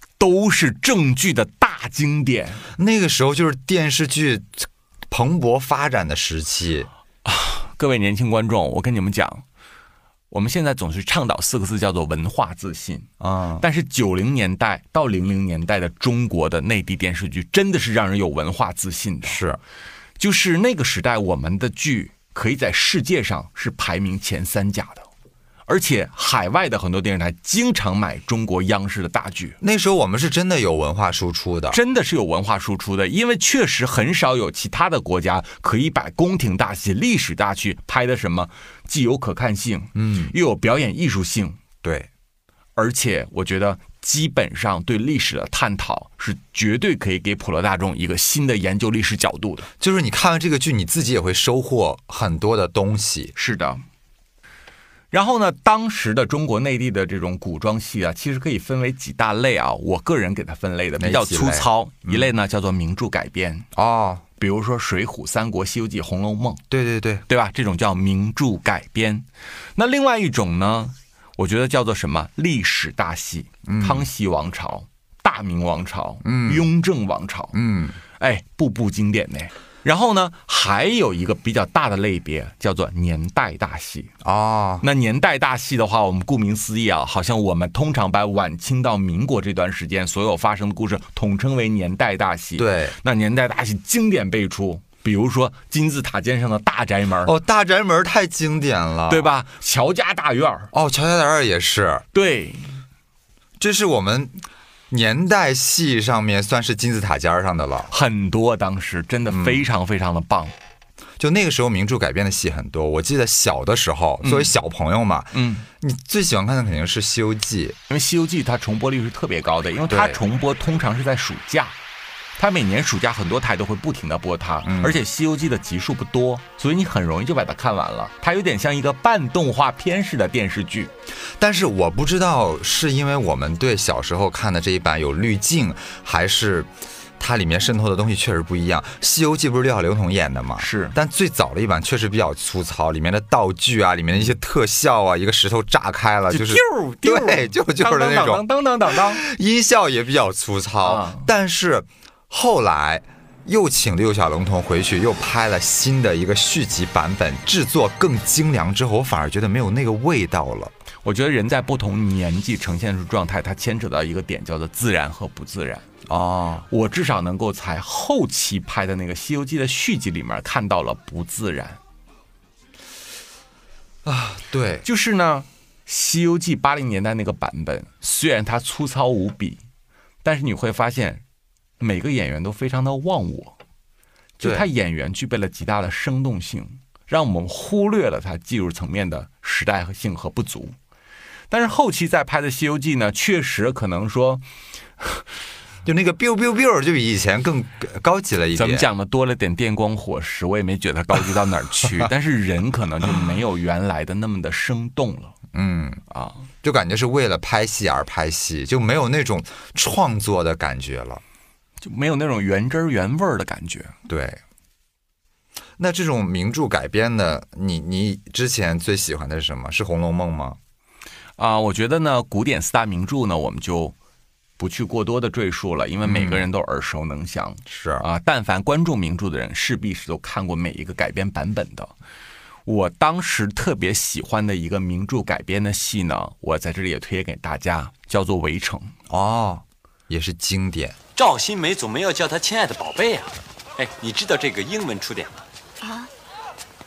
都是正剧的大经典。那个时候就是电视剧蓬勃发展的时期。各位年轻观众，我跟你们讲，我们现在总是倡导四个字叫做文化自信啊但是九零年代到零零年代的中国的内地电视剧，真的是让人有文化自信的。是，就是那个时代，我们的剧可以在世界上是排名前三甲的，而且海外的很多电视台经常买中国央视的大剧，那时候我们是真的有文化输出的。真的是有文化输出的。因为确实很少有其他的国家可以把宫廷大戏、历史大剧拍的什么，既有可看性，嗯，又有表演艺术性，对，而且我觉得基本上对历史的探讨是绝对可以给普罗大众一个新的研究历史角度的。就是你看完这个剧，你自己也会收获很多的东西。是的。然后呢，当时的中国内地的这种古装戏啊，其实可以分为几大类啊。我个人给它分类的比较哪几粗类嗯糙，一类呢叫做名著改编，哦，比如说《水浒》《三国》《西游记》《红楼梦》，对对对，对吧？这种叫名著改编。那另外一种呢，我觉得叫做什么历史大戏，康熙王朝、大明王朝、雍正王朝，嗯，哎，步步经典呢。然后呢，还有一个比较大的类别叫做年代大戏。哦，那年代大戏的话，我们顾名思义啊，好像我们通常把晚清到民国这段时间所有发生的故事统称为年代大戏。，对。那年代大戏经典辈出，比如说金字塔尖上的大宅门，哦，大宅门太经典了，对？吧？乔家大院儿，哦，乔家大院也是，对，这是我们年代戏上面算是金字塔尖儿上的了。很多当时真的嗯非常非常的棒。就那个时候名著改编的戏很多，我记得小的时候，作为小朋友嘛，嗯，你最喜欢看的肯定是《西游记》。因为《西游记》它重播率是特别高的，因为哦它对重播通常是在暑假，它每年暑假很多台都会不停的播它，而且《西游记》的集数不多，所以你很容易就把它看完了。它有点像一个半动画片式的电视剧，但是我不知道是因为我们对小时候看的这一版有滤镜，还是它里面渗透的东西确实不一样。《西游记》不是六小龄童演的吗？是但最早的一版确实比较粗糙，里面的道具啊，里面的一些特效啊，一个石头炸开啊了，就是丢丢，对，就就是的那种当当当当当 音效也比较粗糙。啊但是后来。又请六小龄童回去，又拍了新的一个续集版本，制作更精良之后，我反而觉得没有那个味道了。我觉得人在不同年纪呈现出状态，它牵扯到一个点叫做自然和不自然。哦，我至少能够在后期拍的那个《西游记》的续集里面看到了不自然。对，就是呢，《西游记》八零年代那个版本，虽然它粗糙无比，但是你会发现每个演员都非常的忘我，就对他演员具备了极大的生动性，让我们忽略了他技术层面的时代性和不足。但是后期再拍的《西游记》呢，确实可能说就那个 biu biu biu 就比以前更高级了一点。咱们？讲的多了点电光火石，我也没觉得高级到哪儿 去，但是人可能就没有原来的那么的生动了。嗯，啊，就感觉是为了拍戏而拍戏，就没有那种创作的感觉了。就没有那种原汁儿原味儿的感觉。对。那这种名著改编的，你你之前最喜欢的是什么？是《红楼梦》吗？啊，我觉得呢，古典四大名著呢，我们就不去过多的赘述了，因为每个人都耳熟能详。啊是啊，但凡关注名著的人，势必是都看过每一个改编版本的。我当时特别喜欢的一个名著改编的戏呢，我在这里也推荐给大家，叫做《围城》。哦，也是经典。赵新梅总没有叫她亲爱的宝贝啊。哎，你知道这个英文出典吗？啊，